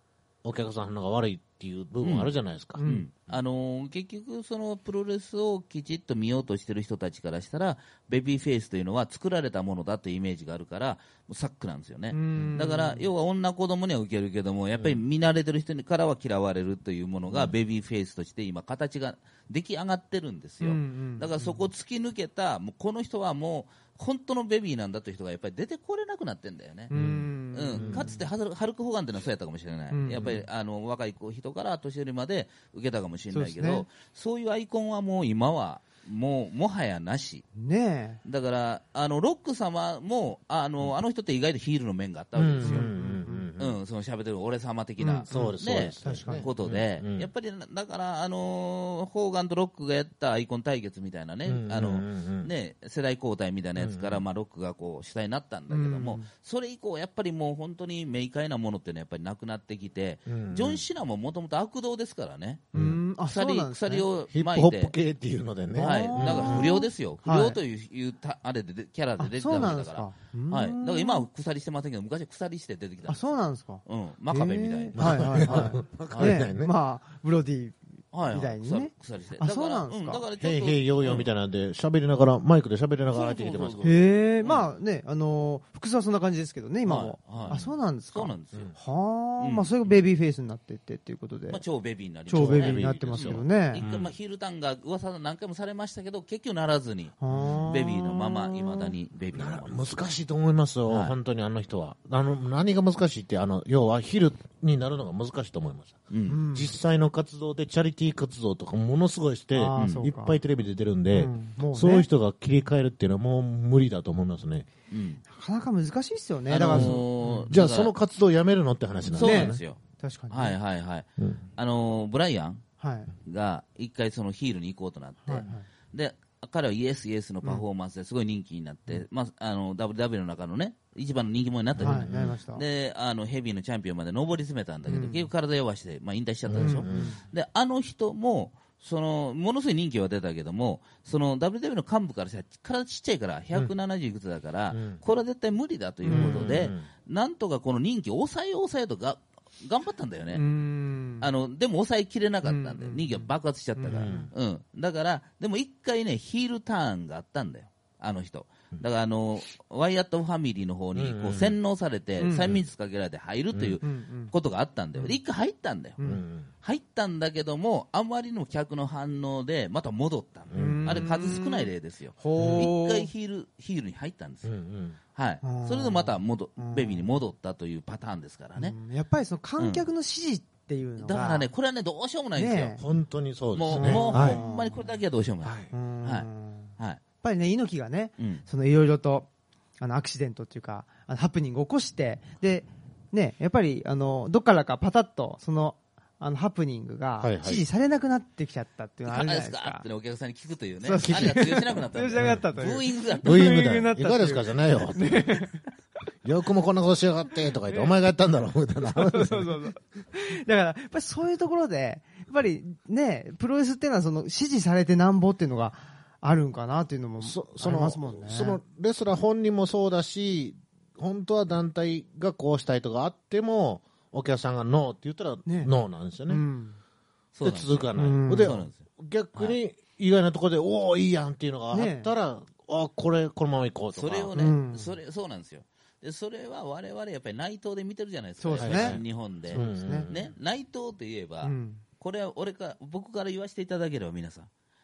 お客さんの方が悪いっていう部分あるじゃないですか。あのー結局、そのプロレスをきちっと見ようとしてる人たちからしたら、ベビーフェイスというのは作られたものだというイメージがあるから、もうサックなんですよね、だから要は女子供には受けるけども、やっぱり見慣れてる人にからは嫌われるというものが、ベビーフェイスとして今、形が出来上がってるんですよ、うんうんだからそこを突き抜けた、もうこの人はもう、本当のベビーなんだという人がやっぱり出てこれなくなってんだよね。うんうん、かつてハルハルク・ホガンっていうのはそうやったかもしれない、うんやっぱりあの若い子人から年寄りまで受けたかもしれないけどそそうう,、ですねいうアイコンはもう今はもうもはやなしねえだからあのロック様もあのあの人って意外とヒールの面があったわけですよ、うんその喋ってる俺様的な、うんそうです、そうねです。確かにことで、うんうんやっぱりなだから、あのーホーガンとロックがやったアイコン対決みたいなね、あのね世代交代みたいなやつから、まあ、ロックがこう主体になったんだけども、それ以降、やっぱりもう本当に明快なものっていうのはやっぱりなくなってきて、ジョン・シナももともと悪道ですからね、うんあそう鎖なんですね鎖をヒップ巻ホいップて。系っていうのでね。はい、あーだから不良ですよ、不はい良という,、いうたあれででキャラで出てたあそうなんわでけすだかかうら、んはい、だから今は鎖してませんけど、昔は鎖して出てきたんあです、そうなんですか、うん、真壁みたいにえー、はいはいはわかい、んないねえね。まあ、ブロディ、はいはい、みたいにね鎖鎖して、あだそうらなんですかだからちょへっいとへいようよみたいなんで、喋りながら、マイクで喋りながら相手出てますけど。へえ、まあね、あのー、服装はそんな感じですけどね、今も、はいはいあそうなんですか、そうなんですよ、はあ、うんまあそれがベビーフェイスになってってっていうことで、まあ、超ベビーになりま超したベねビーになってますけどね。一回、まあ、ヒールターンが噂何回もされましたけど、結局ならずに、はあベビーのまま、いまだにベビーのまま。難しいと思いますよ、はい本当にあの人は。あの、何が難しいって、あの、要は昼になるのが難しいと思います。うんうん実際の活動でチャリティー活動とかものすごいして、あーうんそうかいっぱいテレビ出てるんで、うんもうねそういう人が切り替えるっていうのはもう無理だと思いますね。うんなかなか難しいですよね、あだから、のーじゃあだそからの活動をやめるのって話なんそうなですんでね。すよ。確かに、はいはいはい。あのーブライアンはい、が一回そのヒールに行こうとなって、はいはいで、彼はイエスイエスのパフォーマンスですごい人気になって、まあ、あの、WW の中のね、一番の人気者になったじゃないはい、やりました、であのヘビーのチャンピオンまで上り詰めたんだけど、結局体弱して、まあ、引退しちゃったでしょ、であの人もそのものすごい人気は出たけどもその WW の幹部からしたら体ちっちゃいから170いくつだから、これは絶対無理だということで、なんとかこの人気を抑えよう抑えようとが頑張ったんだよね。うーんあのでも抑えきれなかったんだよ、人気が爆発しちゃったから、うんだから、でも一回ね、ヒールターンがあったんだよ、あの人、だからあのワイヤットファミリーの方にこう洗脳されて、催眠術かけられて入るということがあったんだよ、で一回入ったんだよ、入ったんだけども、あまりの客の反応で、また戻ったの、あれ、数少ない例ですよ、ほ一う回ヒールヒールに入ったんですよ。うんはいうん、それでまた戻ベビーに戻ったというパターンですからね、うんやっぱりその観客の支持っていうのが、だからね、これはね、どうしようもないんですよ、ね本当にそうでもすう、ね。もう、はほい。んまにこれだけはどうしようもない。うーんはいやはい。っぱりね、猪木がね、うんそのいろいろとあのアクシデントっていうか、あのハプニングを起こして、で、ね、やっぱりあのどっからかパタッとそのあのハプニングがはいはい支持されなくなってきちゃったっていうのはあかるがですじゃないですかっかて。ねお客さんに聞くというね。そうそうあれが通用しなくなったん通だ。じなくなったブというーイングだった。ブーイブングーイングになだ。ったいっていうかがですかじゃないよ。よくもこんなことしやがって、とか言って、お前がやったんだろ、みた いな。そうそうそうそう。だから、やっぱりそういうところで、やっぱりね、プロレスっていうのはその支持されてなんぼっていうのがあるんかなっていうのも、そあそりのますもんね。そのレスラー本人もそうだし、本当は団体がこうしたいとかあっても、お客さんがノーって言ったら、ねノーなんですようね。ん。そうなでんです続かない、うんでそうなんですよ逆に意外なところで、おお、いいやんっていうのがあったら、あこれ、このままいこうとか、それをね、うんそれそうなんですよでそれは我々やっぱり内藤で見てるじゃないですかそうですねやっぱり日本で、うんですねね、内藤といえば、うん。これは俺か僕から言わせていただければ皆さん、